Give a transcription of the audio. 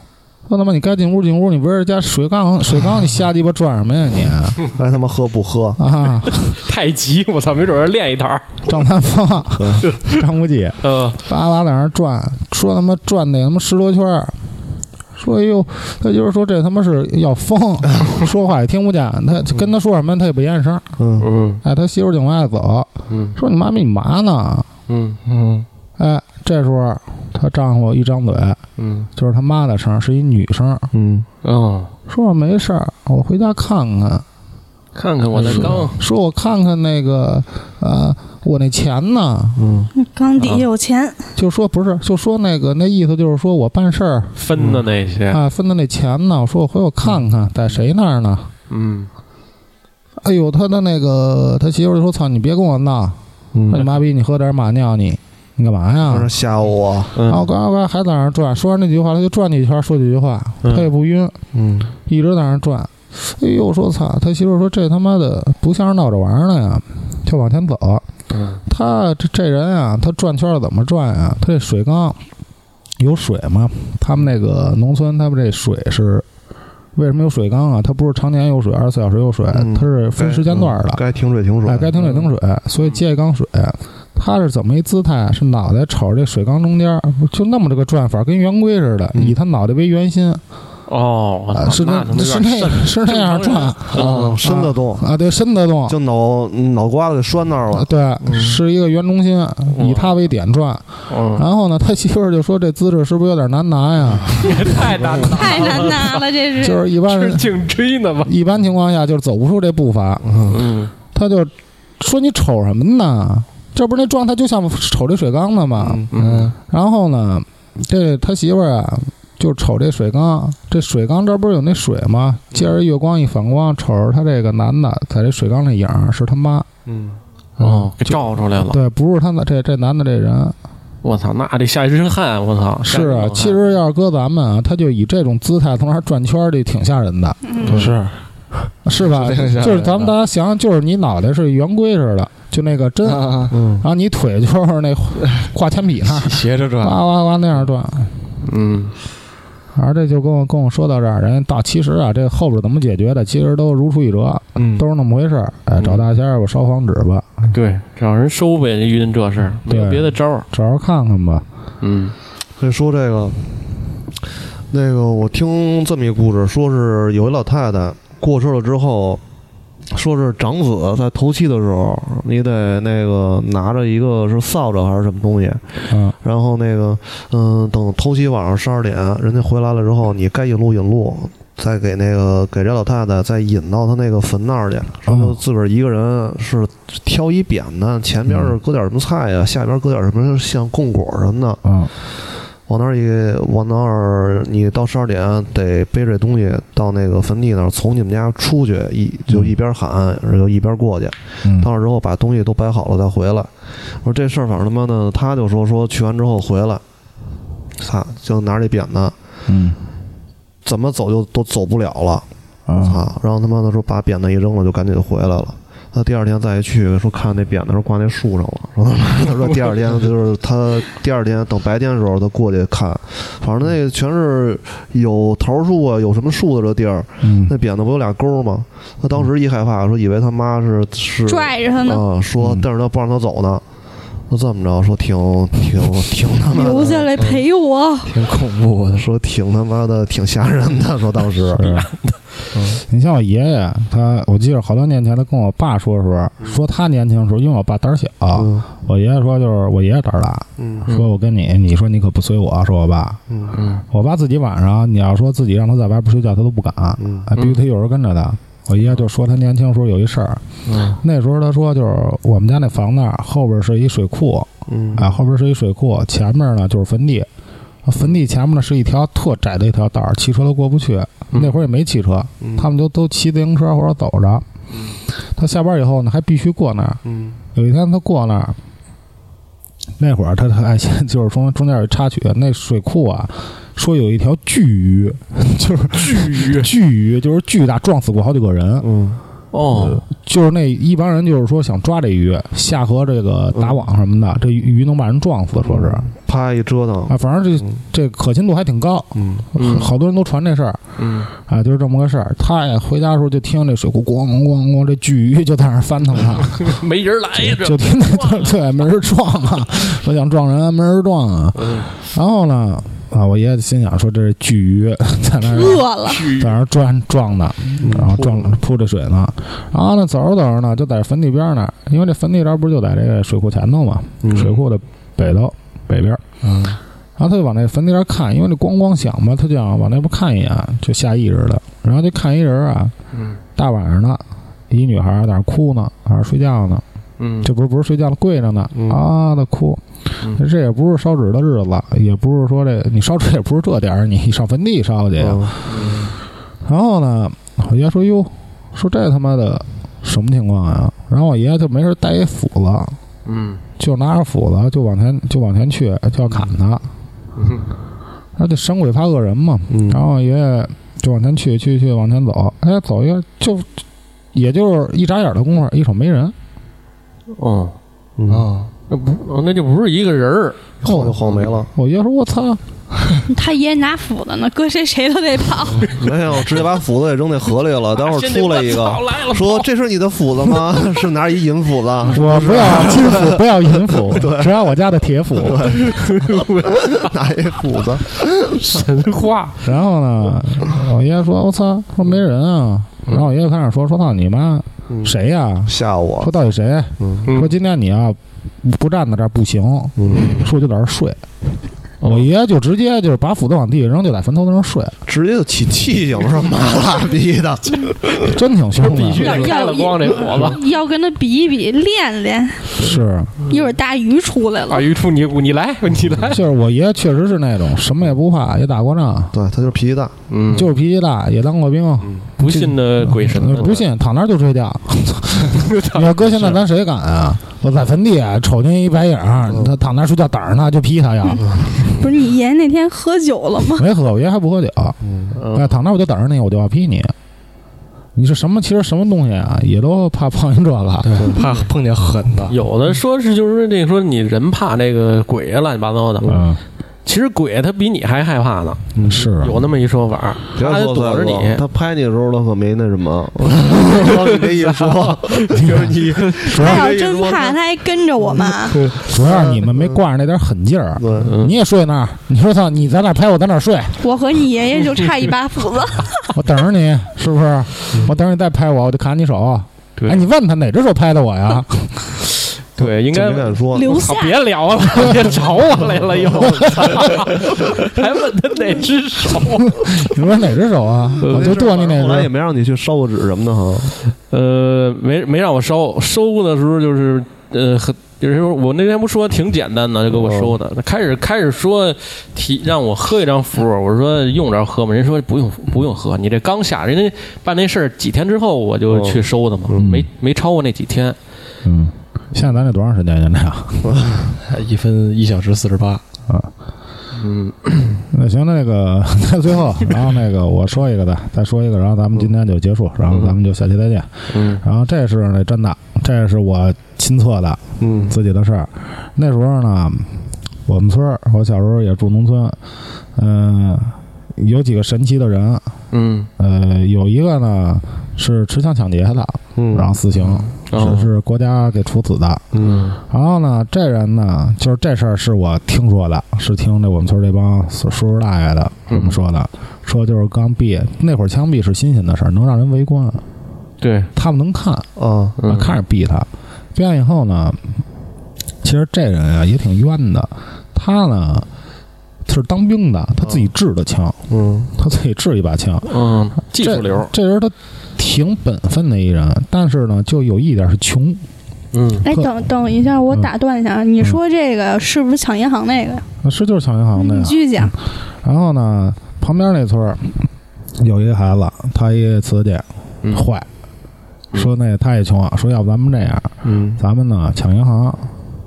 说他妈，你该进屋进屋，你围着家水缸水缸，你瞎鸡巴转什么呀你该他妈喝不喝？啊！太极，我操，没准儿练一堂。张三丰、张无忌，嗯叭叭在那儿转，说他妈转得他妈十多圈儿，说哎呦，他就是说这他妈是要疯， 说话也听不见，他跟他说什么他也不言声。嗯嗯哎，他媳妇儿就往外走，嗯说你妈逼你嘛呢？嗯嗯哎，这时候她丈夫一张嘴嗯就是他妈的声儿，是一女声儿，嗯，嗯，说我没事儿，我回家看看。看看我那缸，说我看看那个，呃，我那钱呢？缸底下有钱，就说不是，就说那个那意思就是说我办事儿分的那些，啊，分的那钱呢？我说我回我看看，在谁那儿呢？嗯哎呦，他的那个他媳妇儿就说：“操，你别跟我闹，嗯说你妈逼，你喝点马尿你，你干嘛有点呀吓唬我。？”然后嗯呱呱呱还在那儿转，说完那句话他就转几圈，说几句话，嗯他也不晕，嗯一直在那儿转。哎呦，我说操，他媳妇儿说这他妈的不像是闹着玩儿呢呀，就往前走。嗯他这这人啊，他转圈儿怎么转啊？他这水缸有水吗？他们那个农村，他们这水是为什么有水缸啊？它不是常年有水，二十四小时有水，嗯它是分时间段的。该停水停水。嗯哎，该停水停水，所以接一缸水，他是怎么一姿态？啊是脑袋瞅着这水缸中间儿，就那么这个转法，跟圆规似的，嗯以他脑袋为圆心，哦，我啊操是啊那他妈有是点那 是那样转嗯，伸得动，啊，对，伸得动，就脑脑瓜子给拴那儿啊了。对，是一个圆中心，以他为点转，嗯，然后呢，他媳妇儿就说这资质是不是有点难拿 呀？太难了，太难拿了，这是。就是一般是人颈椎呢吧？一般情况下就是走不出这步伐，嗯他就说你瞅什么呢？这不是那状态就像瞅这水缸呢吗？嗯然后呢，这他媳妇儿啊就瞅这水缸，这水缸这不是有那水吗？借着月光一反光，瞅着他这个男的在这水缸里影儿是他妈，嗯嗯，哦，给照出来了。对，不是他的这这男的这人，哦我操，那得吓一身汗！我操，吓一是啊身汗其实要是搁咱们啊，他就以这种姿态从那儿转圈儿，这挺吓人的。嗯，是是 吧？是这个吓人就是咱们啊大家想想，就是你脑袋是圆规似的，就那个针，然啊，后你腿就是那画铅笔那儿，斜着转，哇哇哇那样转。嗯反正这就跟我跟我说到这儿，人家到其实啊，这后边怎么解决的，其实都如出一辙，嗯都是那么回事儿。哎，找大仙儿吧，烧黄纸吧，，对，找人收呗，遇见这事儿没有对别的招儿。找着看看吧。嗯可以说这个，那个我听这么一故事，说是有一老太太过世了之后，说是长子在头七的时候，你得那个拿着一个是扫帚还是什么东西，嗯，然后那个嗯，等头七晚上十二点，人家回来了之后，你该引路引路。再给那个给这老太太再引到她那个坟那儿去，说就自个儿一个人是挑一扁担，前边是搁点什么菜呀、下边搁点什么像供果什么的，嗯往那儿一往那儿，你到十二点得背这东西到那个坟地那儿，从你们家出去一就一边喊，然后就一边过去。嗯到那儿之后把东西都摆好了再回来。我说这事儿反正他妈的，他就说说去完之后回来，操，就拿这扁担，嗯怎么走就都走不了了，啊操！然后他妈的说把扁担一扔了，就赶紧就回来了。他第二天再一去，说看那扁担说挂那树上了。然后他说第二天就是他第二天等白天的时候他过去看，反正那全是有桃树啊，有什么树的这地儿，嗯那扁担不有俩沟吗？他当时一害怕，说以为他妈是是拽着他呢，啊，说嗯但是他不让他走呢。说这么着，说挺挺挺他妈留下来陪我。挺恐怖的。 说挺他妈的挺吓人的，说当时嗯是啊你像我爷爷，他我记得好多年前他跟我爸说的时候，说他年轻的时候，因为我爸胆儿小，嗯我爷爷说就是我爷爷胆儿大，嗯说我跟你，你说你可不随我，说我爸，嗯嗯我爸自己晚上你要说自己让他在外边不睡觉，他都不敢，嗯哎，必须得有人跟着他。我爷爷就说他年轻时候有一事儿，嗯那时候他说就是我们家那房那儿后边是一水库，嗯啊，后边是一水库，前面呢就是坟地，啊坟地前面呢是一条特窄的一条道儿，汽车都过不去。嗯那会儿也没汽车，嗯他们都都骑自行车或者走着。他下班以后呢，还必须过那儿。嗯有一天他过那儿，那会儿他他哎， 就是中中间有一插曲，那水库啊，说有一条巨鱼， 就是巨鱼，巨鱼就是巨大，撞死过好几个人。嗯哦，就是那一帮人就是说想抓这鱼，下河这个打网什么的，这鱼能把人撞死，说是。啪一折腾，啊，反正这这可信度还挺高，嗯嗯好多人都传这事儿嗯啊，就是这么个事儿。他也回家的时候就听这水库咣咣咣，这巨鱼就在那儿翻腾 啊，没人来哎呀，这就听那 对没人撞啊，说想撞人没人撞啊。嗯然后呢，啊，我爷爷心想说这是巨鱼在那儿。饿了，在那儿撞撞的，嗯然后撞扑这水呢，然后呢走着走着呢，就在坟地边儿那儿，因为这坟地边儿不是就在这个水库前头嘛，嗯水库的北头北边儿，嗯然后他就往那坟那边看，因为那咣咣响嘛，他就想往那边看一眼，就下意识的，然后就看一人啊，嗯大晚上的，一女孩儿在那儿哭呢，在那儿睡觉呢，嗯这不是不是睡觉了，跪着呢，嗯啊的哭嗯，这也不是烧纸的日子，也不是说这你烧纸也不是这点儿，你上坟地烧去呀。 然后呢，我爷说哟，说这他妈的什么情况呀？然后我爷就没事儿带一斧子，嗯就拿着斧子就往前就往前去，就要砍他。他就神鬼怕恶人嘛。嗯然后爷爷就往前去，去去往前走，哎，走一个就也就是一眨眼的功夫，一瞅没人，哦，嗯，啊，那不哦那就不是一个人儿，晃就晃没了，我爷说：“我操他爷爷拿斧子呢，搁谁谁都得跑。 没有，直接把斧子给扔那河里 了。待会儿出来一个我操，来了，说这是你的斧子吗？ 是拿一银斧子，！”我不要金斧，不要银斧，只要我家的铁斧。拿一斧子，神话，然后呢，我爷说：“我操，说没人啊！”然后我爷爷开始说：“说操你妈，嗯谁呀、吓我说，到底谁？啊嗯说今天你啊不站在这儿不行，嗯，说就在这儿睡。我爷就直接就是把斧子往地下扔，就在坟头子上睡，直接就起气性，我说妈了逼 的，真挺凶必须的。嗯得开了光这火子， 要跟他比一比，练练，是，一会儿大鱼出来了大。鱼出泥啊骨，你来 你来，就是我爷确实是那种什么也不怕，也打过仗，对他就是脾气大，嗯就是脾气大，也当过兵，不信的鬼神嗯不信躺那儿就睡觉。嗯 你要搁现在，咱谁敢啊？我在坟地啊瞅见一白影儿，嗯他躺那儿睡觉，胆着呢，就劈他呀！不是你爷爷那天喝酒了吗？ 没喝，我爷还不喝酒，嗯哎，躺那儿我就等着你，我就要劈你。你是什么？其实什么东西啊，也都怕碰见这个。怕碰见狠的，有的说是就是说这个说你人怕这个鬼啊乱七八糟的，嗯，其实鬼他比你还害怕呢，嗯是啊有那么一说法儿，别他还说躲帅哥着你，他拍你的时候他可没那什 么，你这一 说，就是你，主他要要哎真怕，他还跟着我们。 主要是你们没挂上那点狠劲儿。对，嗯你也睡那儿，你说操，你在那儿拍，我在那 儿睡，我和你爷爷就差一把斧子，我等着你，是不是？嗯我等着你再拍我，我就砍你手。对哎，你问他哪只手拍的 我呀？对，应就该没敢说，留操下。别聊了，别找我来 了又，还问他哪只手？你说哪只手啊？我就剁你哪嗯后来也只。没让你去烧过纸什么的哈，呃，没没让我收，收的时候就是呃很。就是说我那天不说挺简单的，就给我收嗯的。开始开始说提让我喝一张符，我说用着喝吗？人说不用不用喝，你这刚下，人家办那事儿几天之后我哦就去收的嘛，没没超过那几天。嗯，现在咱这多长时间呀？这样，哎一分一小时四十八，嗯那行，那个 那最后，然后那个我说一个的，再说一个，然后咱们今天就结束，然后咱们就下期再见。嗯然后这是那真的，这是我亲测的，嗯自己的事儿。那时候呢，我们村儿，我小时候也住农村，嗯、有几个神奇的人，嗯呃，有一个呢是持枪抢劫的，嗯，然后死刑，哦是是国家给处死的。嗯然后呢，这人呢，就是这事儿是我听说的，是听这我们村儿这帮叔叔大爷的嗯这么说的，车就是刚毙，那会儿枪毙是新鲜的事儿，能让人围观，对，他们能看，啊，嗯啊，看着毙他。毙完以后呢，其实这人啊也挺冤的，他呢是当兵的，他自己制的枪，嗯他自己制一把枪。嗯，技术流，这人他挺本分的一人，但是呢，就有一点是穷。嗯哎，特等等一下，我嗯打断一下，啊你说这个是不是抢银行那个呀？那是就是抢银行的呀你。继续讲。然后呢，旁边那村儿有一个孩子，他一瓷器嗯坏，说那他也穷啊，说要不咱们这样，嗯，咱们呢抢银行。